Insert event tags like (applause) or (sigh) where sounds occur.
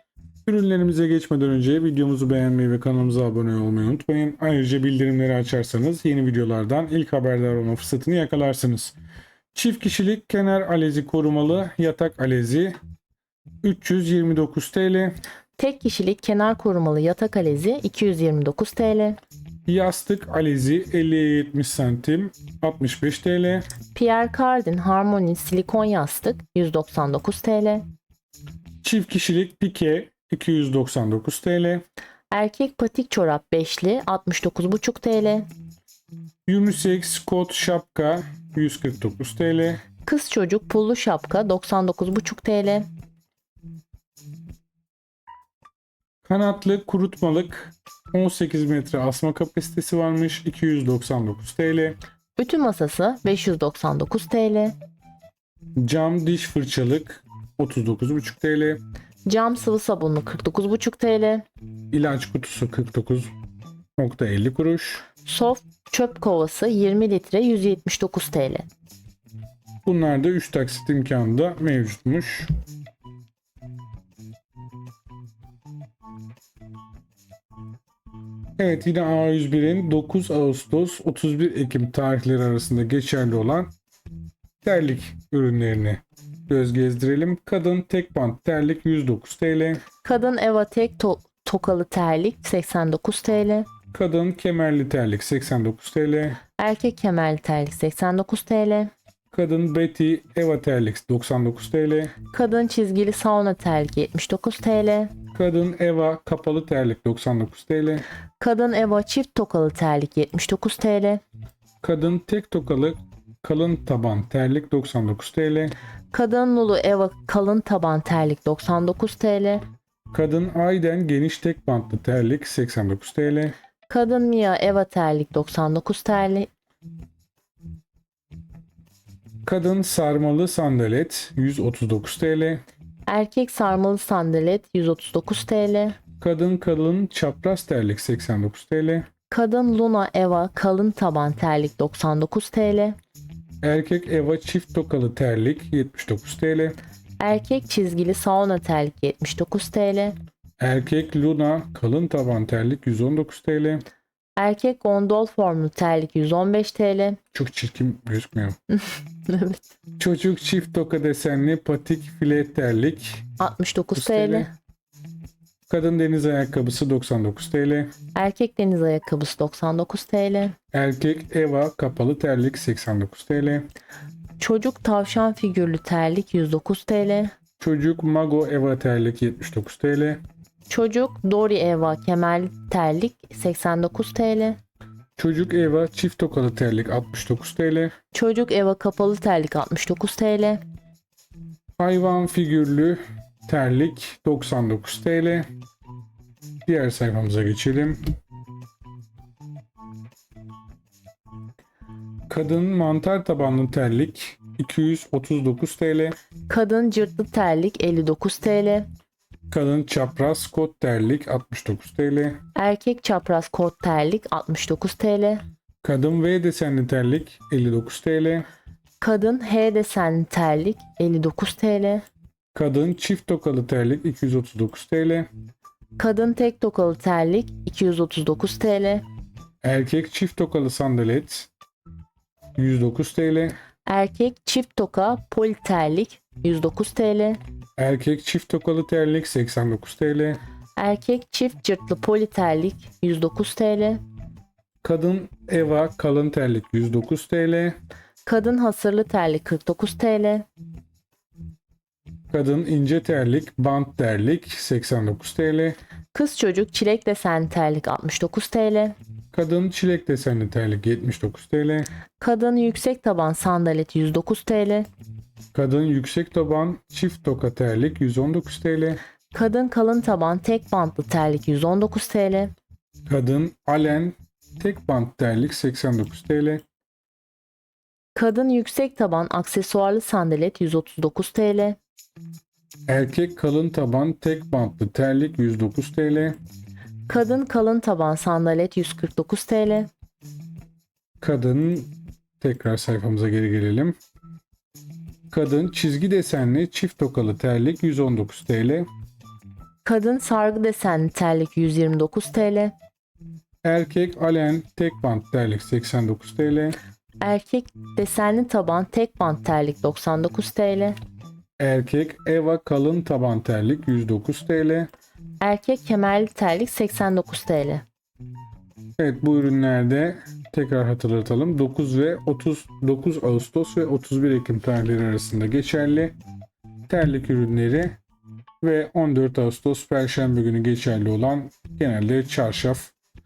Ürünlerimize geçmeden önce videomuzu beğenmeyi ve kanalımıza abone olmayı unutmayın. Ayrıca bildirimleri açarsanız yeni videolardan ilk haberdar olma fırsatını yakalarsınız. Çift kişilik kenar alezi korumalı yatak alezi 329 TL. Tek kişilik kenar korumalı yatak alezi 229 TL. Yastık alezi 50'ye 70 santim 65 TL. Pierre Cardin Harmony silikon yastık 199 TL. Çift kişilik pike 299 TL. Erkek patik çorap beşli 69,5 TL. Unisex kot şapka 149 TL. Kız çocuk pullu şapka 99,5 TL. Kanatlı kurutmalık 18 metre asma kapasitesi varmış 299 TL. Ütü masası 599 TL. Cam diş fırçalık 39,5 TL. Cam sıvı sabunlu 49,5 TL. İlaç kutusu 49.50 kuruş. Soft çöp kovası 20 litre 179 TL. Bunlar da 3 taksit imkanı da mevcutmuş. Evet yine A101'in 9 Ağustos 31 Ekim tarihleri arasında geçerli olan terlik ürünlerini göz gezdirelim. Kadın tek bant terlik 109 TL. Kadın Eva tek to- tokalı terlik 89 TL. Kadın kemerli terlik 89 TL. Erkek kemerli terlik 89 TL. Kadın Betty Eva terlik 99 TL. Kadın çizgili sauna terlik 79 TL. Kadın Eva kapalı terlik 99 TL. Kadın Eva çift tokalı terlik 79 TL. Kadın tek tokalı kalın taban terlik 99 TL. Kadın Lulu Eva kalın taban terlik 99 TL. Kadın Ayden geniş tek bantlı terlik 89 TL. Kadın Mia Eva terlik 99 TL. Kadın sarmalı sandalet 139 TL. Erkek sarmalı sandalet 139 TL. Kadın kalın çapraz terlik 89 TL. Kadın Luna Eva kalın taban terlik 99 TL. Erkek Eva çift tokalı terlik 79 TL. Erkek çizgili sauna terlik 79 TL. Erkek Luna kalın taban terlik 119 TL. Erkek gondol formlu terlik 115 TL. Çok çirkin gözükmüyor. (laughs) evet. Çocuk çift toka desenli patik file terlik 69 100 TL. Kadın deniz ayakkabısı 99 TL. Erkek deniz ayakkabısı 99 TL. Erkek Eva kapalı terlik 89 TL. Çocuk tavşan figürlü terlik 109 TL. Çocuk Mago Eva terlik 79 TL. Çocuk Dori Eva kemerli terlik 89 TL. Çocuk Eva çift tokalı terlik 69 TL. Çocuk Eva kapalı terlik 69 TL. Hayvan figürlü terlik 99 TL. Diğer sayfamıza geçelim. Kadın mantar tabanlı terlik 239 TL. Kadın cırtlı terlik 59 TL. Kadın çapraz kot terlik 69 TL. Erkek çapraz kot terlik 69 TL. Kadın V desenli terlik 59 TL. Kadın H desenli terlik 59 TL. Kadın çift tokalı terlik 239 TL. Kadın tek tokalı terlik 239 TL. Erkek çift tokalı sandalet 109 TL. Erkek çift toka poli terlik 109 TL. Erkek çift tokalı terlik 89 TL. Erkek çift cırtlı poli terlik 109 TL. Kadın Eva kalın terlik 109 TL. Kadın hasırlı terlik 49 TL. Kadın ince terlik bant terlik 89 TL. Kız çocuk çilek desen terlik 69 TL. Kadın çilek desenli terlik 79 TL. Kadın yüksek taban sandalet 109 TL. Kadın yüksek taban çift toka terlik 119 TL. Kadın kalın taban tek bantlı terlik 119 TL. Kadın Allen tek bant terlik 89 TL. Kadın yüksek taban aksesuarlı sandalet 139 TL. Erkek kalın taban tek bantlı terlik 109 TL. Kadın kalın taban sandalet 149 TL. Kadın tekrar sayfamıza geri gelelim. Kadın çizgi desenli çift tokalı terlik 119 TL. Kadın sargı desenli terlik 129 TL. Erkek alen tek bant terlik 89 TL. Erkek desenli taban tek bant terlik 99 TL. Erkek Eva kalın taban terlik 109 TL. Erkek kemerli terlik 89 TL. Evet bu ürünlerde tekrar hatırlatalım. 9 ve 39 Ağustos ve 31 Ekim tarihleri arasında geçerli. Terlik ürünleri ve 14 Ağustos Perşembe günü geçerli olan genelde çarşaf